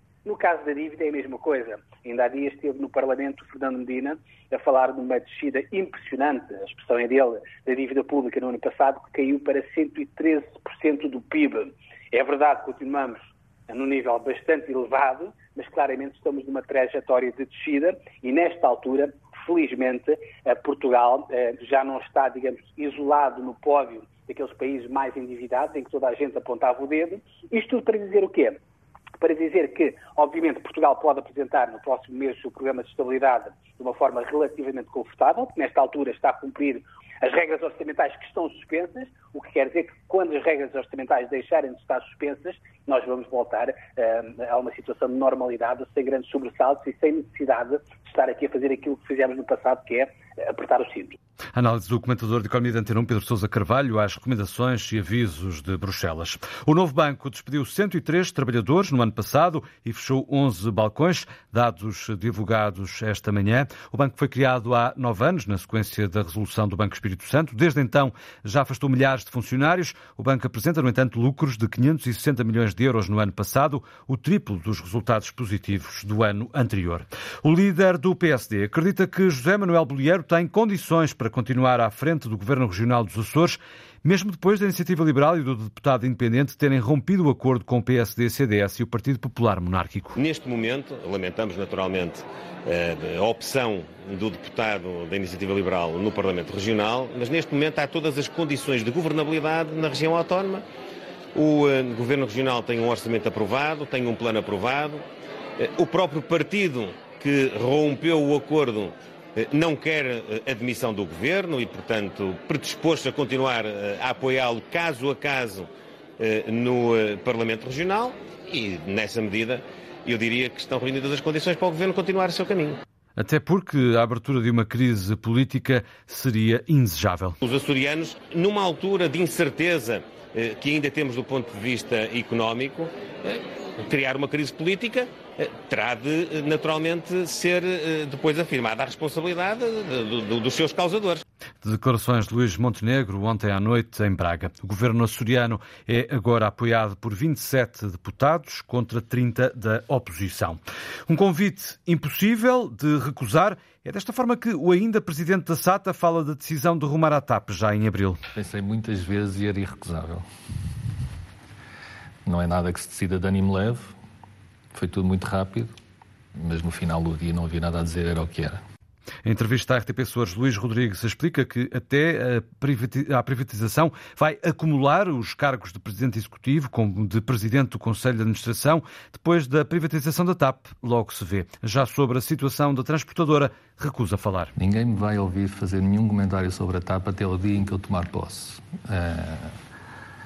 No caso da dívida é a mesma coisa. Ainda há dias esteve no Parlamento Fernando Medina a falar de uma descida impressionante, a expressão é dele, da dívida pública no ano passado, que caiu para 113% do PIB. É verdade, continuamos num nível bastante elevado, mas claramente estamos numa trajetória de descida e nesta altura, felizmente, Portugal eh, já não está, digamos, isolado no pódio daqueles países mais endividados, em que toda a gente apontava o dedo. Isto tudo para dizer o quê? Para dizer que, obviamente, Portugal pode apresentar no próximo mês o programa de estabilidade de uma forma relativamente confortável, que nesta altura está a cumprir as regras orçamentais que estão suspensas, o que quer dizer que quando as regras orçamentais deixarem de estar suspensas, nós vamos voltar uh, a uma situação de normalidade, sem grandes sobressaltos e sem necessidade de estar aqui a fazer aquilo que fizemos no passado, que é apertar o cinto. Análise do comentador de Economia de Antena 1, Pedro Sousa Carvalho, às recomendações e avisos de Bruxelas. O novo banco despediu 103 trabalhadores no ano passado e fechou 11 balcões, dados divulgados esta manhã. O banco foi criado há nove anos, na sequência da resolução do Banco Espírito Santo. Desde então, já afastou milhares de funcionários. O banco apresenta, no entanto, lucros de 560 milhões de euros no ano passado, o triplo dos resultados positivos do ano anterior. O líder do PSD acredita que José Manuel Bolieiro tem condições para continuar à frente do Governo Regional dos Açores, mesmo depois da Iniciativa Liberal e do deputado independente terem rompido o acordo com o PSD, CDS e o Partido Popular Monárquico. Neste momento, lamentamos naturalmente eh, a opção do deputado da Iniciativa Liberal no Parlamento Regional, mas neste momento há todas as condições de governabilidade na região autónoma. O eh, Governo Regional tem um orçamento aprovado, tem um plano aprovado. Eh, o próprio partido que rompeu o acordo não quer a admissão do governo e, portanto, predisposto a continuar a apoiá-lo caso a caso no Parlamento Regional e, nessa medida, eu diria que estão reunidas as condições para o Governo continuar o seu caminho. Até porque a abertura de uma crise política seria indesejável. Os açorianos, numa altura de incerteza eh, que ainda temos do ponto de vista económico, eh, criar uma crise política eh, terá de, naturalmente, ser depois afirmada a responsabilidade dos seus causadores. Declarações de Luís Montenegro ontem à noite em Braga. O governo açoriano é agora apoiado por 27 deputados contra 30 da oposição. Um convite impossível de recusar. É desta forma que o ainda presidente da SATA fala da decisão de rumar à TAP já em abril. Pensei muitas vezes e era irrecusável. Não é nada que se decida de ânimo leve. Foi tudo muito rápido, mas no final do dia não havia nada a dizer, era o que era. Em entrevista à RTP Açores, Luís Rodrigues explica que até a privatização vai acumular os cargos de Presidente Executivo como de Presidente do Conselho de Administração depois da privatização da TAP, logo se vê. Já sobre a situação da transportadora, recusa falar. Ninguém me vai ouvir fazer nenhum comentário sobre a TAP até o dia em que eu tomar posse. Uh